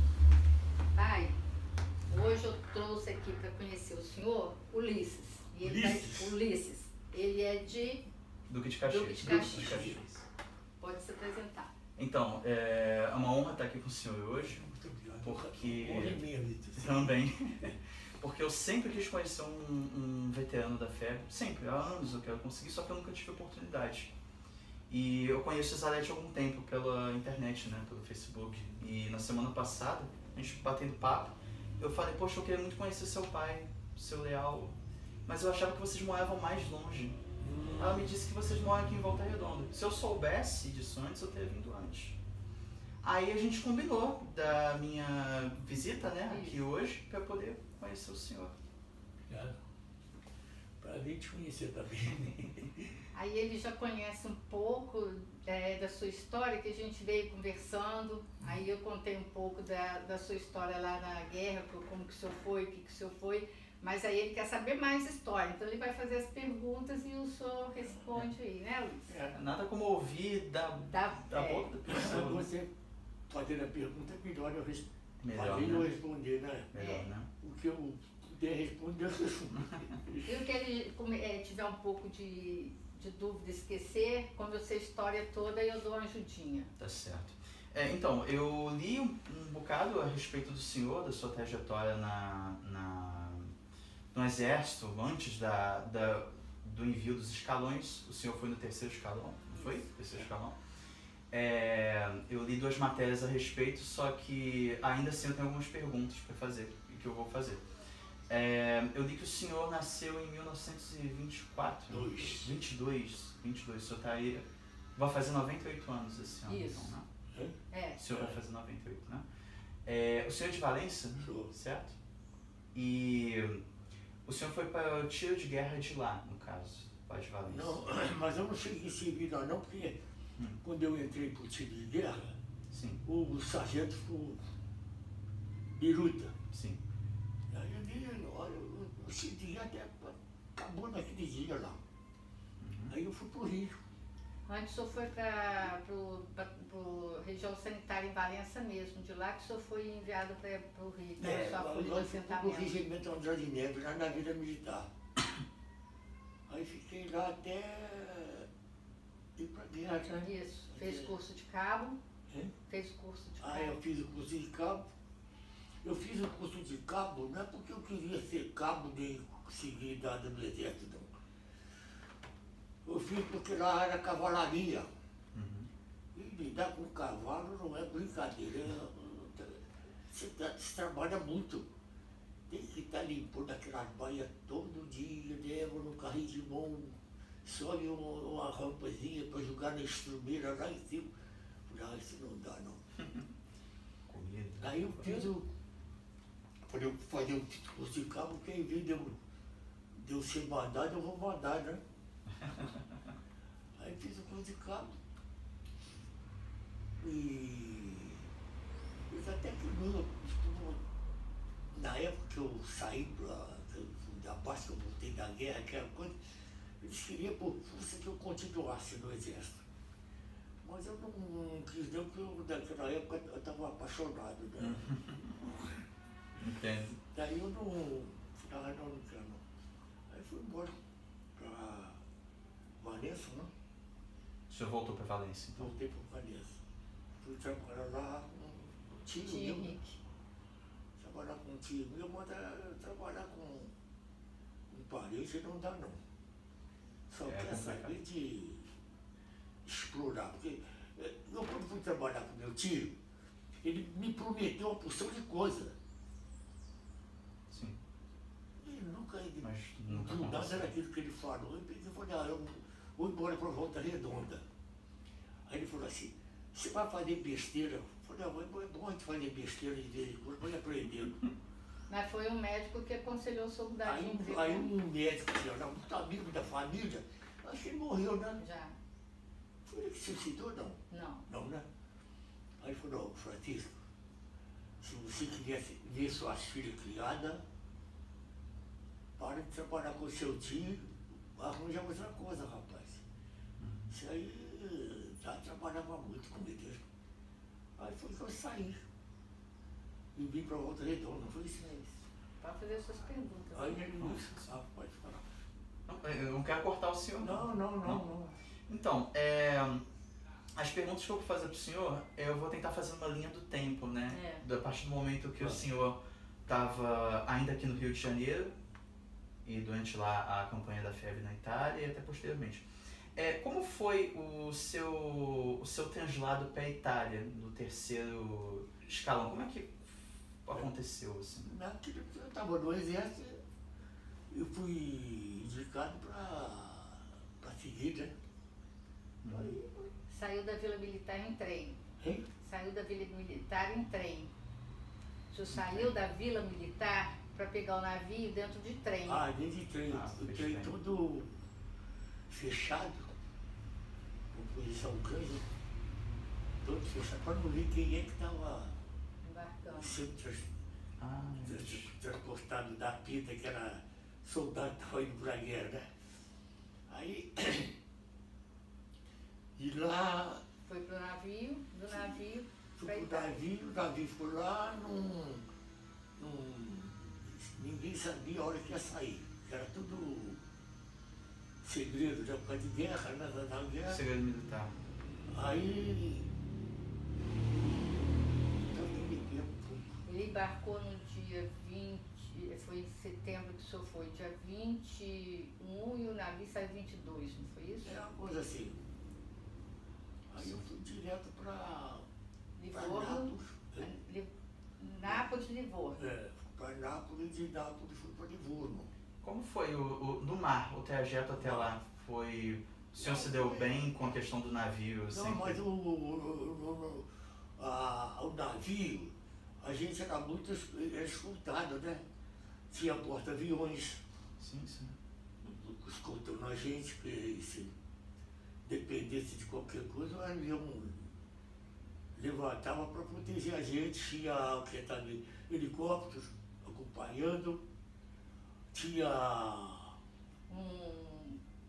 hoje eu trouxe aqui para conhecer o senhor Ulisses. E ele Ulisses? Vai, Ulisses. Ele é de. Duque de Caxias. Duque de Caxias. Pode se apresentar. Então, é uma honra estar aqui com o senhor hoje, Muito obrigado. Porque- Honra é também, porque eu sempre quis conhecer um, um veterano da fé, sempre, há anos eu quero conseguir, só que eu nunca tive oportunidade. E eu conheço o Zalete há algum tempo pela internet, né, pelo Facebook, e na semana passada, a gente batendo papo, eu falei, poxa, eu queria muito conhecer seu pai, seu Leal, mas eu achava que vocês moravam mais longe. Ela me disse que vocês moram aqui em Volta Redonda. Se eu soubesse disso antes, eu teria vindo antes. Aí a gente combinou da minha visita, né, aqui hoje, para poder conhecer o senhor. Obrigado. Prazer te conhecer também. Aí ele já conhece um pouco é, da sua história, que a gente veio conversando. Aí eu contei um pouco da, da sua história lá na guerra, co- como que o senhor foi, o que, que o senhor foi. Mas aí ele quer saber mais história. Então ele vai fazer as perguntas e o senhor responde aí, né, Luiz? É, Nada como ouvir da, Da, da é, boca da pessoa. né? você fazendo a pergunta, é melhor eu, res... Melhor, fazer eu né? responder, né? Melhor, É. né? O que eu puder responder, eu respondo. E o que ele come- é, tiver um pouco de, de dúvida, esquecer, quando eu sei a história toda, eu dou uma ajudinha. Tá certo. É, então, eu li um, um bocado a respeito do senhor, da sua trajetória na, na, no exército, antes da, da, do envio dos escalões. O senhor foi no terceiro escalão, não foi? Terceiro escalão. É, eu li duas matérias a respeito, só que ainda assim eu tenho algumas perguntas para fazer, e que eu vou fazer. É, eu li que o senhor nasceu em 1924. Dois. 22. 22. O senhor tá aí. Vai fazer 98 anos esse ano, Isso. então, né? É, O senhor vai fazer 98, né? É, o senhor é de Valência, Sou. certo? E o senhor foi para o tiro de guerra de lá, no caso, lá de Valência. Não, mas eu não cheguei a servir lá não, porque Hum. quando eu entrei pro tiro de guerra, Sim, o sargento ficou biruta. sim. O o de guerra até acabou naquele dia lá. Uhum. Aí eu fui pro Rio. Antes o senhor foi para o região sanitária em Valença mesmo, de lá que o senhor foi enviado para o Rio, para É, a sua folha de eu fui pro assentamento. regimento André de Neves, lá na Vila Militar. Aí fiquei lá até ir pra guerra, né? Isso, fez curso de cabo, Hein? fez curso de Aí eu cabo. fiz o curso de cabo. Eu fiz o curso de cabo não é porque eu queria ser cabo nem seguir idade do exército, não. Eu fiz porque lá era cavalaria. Uhum. E lidar com cavalo não é brincadeira. Você, tá- você trabalha muito. Tem que estar limpando aquelas baias todo dia, leva no carrinho de mão, sobe uma, uma rampazinha para jogar na estrumeira lá em cima. Falei, ah, isso não dá não. Comida. Aí eu fiz o. Para eu fazer o curso de cabo, quem vê de eu, de eu ser mandado, eu vou mandar, né? Aí fiz o curso de cabo. E. Eles até que não. Na época que eu saí pra, da parte que eu voltei da guerra, aquela coisa, eles queriam por força que eu continuasse no exército. Mas eu não quis não, porque eu, naquela época eu estava apaixonado, né? Entendo. Daí eu não. Falei, não, não quero não. Aí fui embora pra Vanessa, né? O senhor voltou para Valência, então? Voltei pra Vanessa. Fui trabalhar lá com um tio Tia meu. Henrique. Trabalhar com um tio meu, mas trabalhar com um parente não dá não. Só É quer complicado. saber de explorar. Porque eh, eu quando fui trabalhar com meu tio, ele me prometeu uma porção de coisa. Sim. E nunca ele Mas não nunca viu nada aconteceu. daquilo que ele falou. Eu eu falei, ah, eu vou embora para Volta Redonda. Aí ele falou assim, você vai fazer besteira? Eu falei, ah, é bom a gente fazer besteira de vez em quando, vai aprendendo. Mas foi um médico que aconselhou de Aí, aí um médico que era muito amigo da família, acho que ele morreu, né? Já, Foi ele que se suicidou, não? não. Não, né? Aí ele falou, Francisco, se você quisesse ver suas filhas criadas, para de trabalhar com seu tio, arranja outra coisa, rapaz. Isso aí já trabalhava muito com ele. Aí foi que eu saí. E vim para Volta Redonda, foi isso. É isso. Pode fazer as suas perguntas. Aí ele disse, ah, pode falar. Não, Eu não quero cortar o senhor. Não, não, não, não. Então, é, as perguntas que eu vou fazer pro senhor, eu vou tentar fazer uma linha do tempo, né? É. Da partir do momento que o senhor estava ainda aqui no Rio de Janeiro e durante lá a campanha da febre na Itália e até posteriormente. É, como foi o seu, o seu translado para a Itália no terceiro escalão? Como é que aconteceu assim? Naquele eu estava no exército, eu fui indicado para seguir, né? Aí, Saiu da Vila Militar em trem. hein? Saiu da Vila Militar em trem. O senhor saiu da Vila Militar para pegar o navio dentro de trem. Ah, dentro de trem, Ah, o trem bem. todo fechado, com posição grande, todo fechado, para não ver quem é que estava Embarcando. sendo trans- Ah, trans- transportado da pita, que era soldado que estava indo para a guerra, né? Aí, e lá Foi pro navio, do navio pra pro Itália. navio, o navio ficou lá, não, não, ninguém sabia a hora que ia sair. Era tudo segredo, já por causa de guerra, né? Na guerra. segredo militar. Aí. Então ninguém pouco. Ele embarcou no dia 20, foi em setembro que o senhor foi, dia 21 e o navio saiu 22, não foi isso? É uma coisa assim. Aí eu fui direto para Livorno, Nápoles. Li- Nápoles, Livorno. É, para Nápoles e Nápoles fui para Livorno. Como foi o, o, no mar, o trajeto até lá? Foi. O senhor se deu bem com a questão do navio? Não, sempre? mas o, o, o, a- o navio, a gente era muito es- era escoltado, né? Tinha porta-aviões Sim, sim. escoltando a gente, que se dependesse de qualquer coisa, o avião levantava para proteger a gente, tinha o que tá ali, helicópteros acompanhando, tinha. Um,